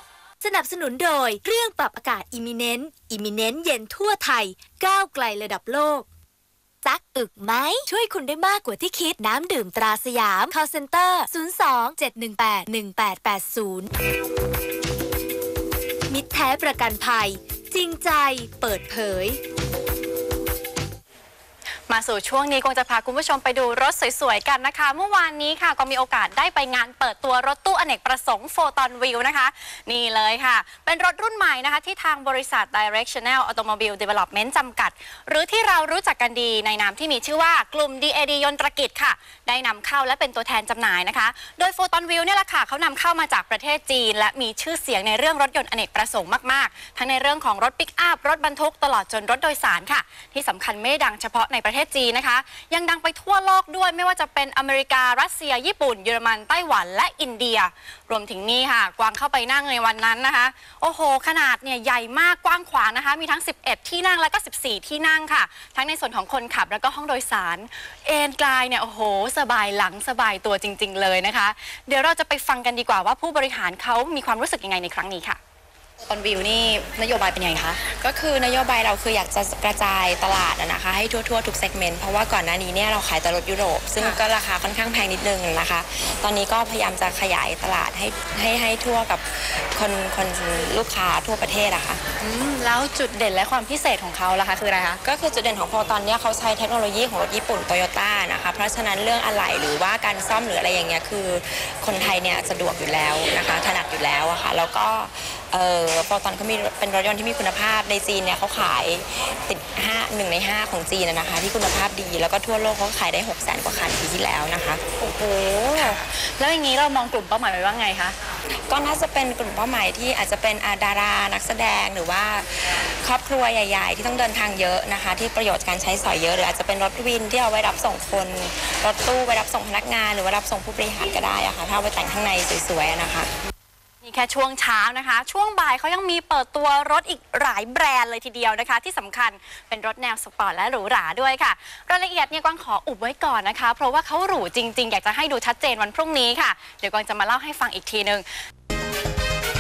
นับสนุนโดยเครื่องปรับอากาศอิมิเนนต์อิมิเนนต์เย็นทั่วไทย ก้าวไกลระดับโลกซักอึกไหม ช่วยคุณได้มากกว่าที่คิดน้ำดื่มตราสยาม call center 02 718 1880 มิตรแท้ประกันภัย จริงใจเปิดเผย มาสู่ช่วงนี้กงจะพาคุณผู้ชมไปดูรถสวยๆกันนะคะ เมื่อวานนี้ค่ะก็มีโอกาสได้ไปงานเปิดตัวรถตู้อเนกประสงค์โฟตอนวิวนะคะ นี่เลยค่ะ เป็นรถรุ่นใหม่นะคะ ที่ทางบริษัท Directional Automobile Development จำกัด หรือที่เรารู้จักกันดีในนามที่มีชื่อว่ากลุ่ม DAD ยนตรกิจค่ะ ได้นำเข้าและเป็นตัวแทนจำหน่ายนะคะ โดยโฟตอนวิวเนี่ยแหละค่ะเขานำเข้ามาจากประเทศจีน และมีชื่อเสียงในเรื่องรถยนต์อเนกประสงค์มากๆ ทั้งในเรื่องของรถปิกอัพรถบรรทุกตลอดจนรถโดยสารค่ะ ที่สำคัญไม่ดังเฉพาะในประเทศจีนนะคะ ยังดังไปทั่วโลกด้วยไม่ว่าจะเป็นอเมริการัสเซีย ญี่ปุ่น เยอรมันไต้หวันและอินเดีย รวมถึงนี่ค่ะ กวางเข้าไปนั่งในวันนั้นนะคะ โอ้โห ขนาดเนี่ยใหญ่มากกว้างขวางนะคะ มีทั้ง 11 ที่นั่งและก็ 14 ที่นั่งค่ะ ทั้งในส่วนของคนขับแล้วก็ห้องโดยสาร เอนกลายเนี่ยโอ้โห สบายหลังสบายตัวจริง ๆ เลยนะคะ เดี๋ยวเราจะไปฟังกันดีกว่าว่าผู้บริหารเขามีความรู้สึกยังไงในครั้งนี้ค่ะ ตอนวิวนี่นโยบายเป็นยังไงคะ ก็คือนโยบายเราคืออยากจะกระจายตลาดอะนะคะ ให้ทั่วๆทุกเซกเมนต์เพราะว่าก่อนหน้านี้เนี่ยเราขายแต่รถยุโรป ซึ่งค่ะก็ราคาค่อนข้างแพงนิดนึงนะคะ ตอนนี้ก็พยายามจะขยายตลาดให้ให้ให้ทั่วกับคนคนลูกค้าทั่วประเทศอะค่ะอืมแล้วจุดเด่นและความพิเศษของเขาล่ะคะคืออะไรคะก็คือจุดเด่นของโฟตอนเนี้ยเขาใช้เทคโนโลยีของรถญี่ปุ่นโตโยต้านะคะเพราะฉะนั้นเรื่องอะไหล่หรือว่าการซ่อมหรืออะไรอย่างเงี้ยคือ คนไทยเนี่ยสะดวกอยู่แล้วนะคะถนัดอยู่แล้วอะค่ะแล้วก็ เออโฟตอนเขามีเป็นรถยนต์ที่มีคุณภาพในจีนเนี่ยเขาขายติดห้าหนึ่งในห้าของจีนอะนะคะ ที่คุณภาพดีแล้วก็ทั่วโลกเขาขายได้6 0 0 0 0 0กว่าคันปีที่แล้วนะคะ โอ้โหแล้วอย่างนี้เรามองกลุ่มเป้าหมายไว้ว่าไงคะก็น่าจะเป็นกลุ่มเป้าหมายที่อาจจะเป็นอาดารานักแสดงหรือว่าครอบครัวใหญ่ ๆ ที่ต้องเดินทางเยอะนะคะ ที่ประโยชน์การใช้สอยเยอะหรืออาจจะเป็นรถวินที่เอาไว้รับส่งคนรถตู้ไว้รับส่งพนักงาน หรือว่ารับส่งผู้บริหารก็ได้อะค่ะถ้าเอาไปแต่งข้างในสวยๆอะนะคะ นี่แค่ช่วงเช้านะคะ ช่วงบ่ายเขายังมีเปิดตัวรถอีกหลายแบรนด์เลยทีเดียวนะคะ ที่สำคัญเป็นรถแนวสปอร์ตและหรูหราด้วยค่ะ รายละเอียดเนี่ยกวางขออุบไว้ก่อนนะคะ เพราะว่าเขาหรูจริง ๆ อยากจะให้ดูชัดเจนวันพรุ่งนี้ค่ะ เดี๋ยวกวางจะมาเล่าให้ฟังอีกทีนึง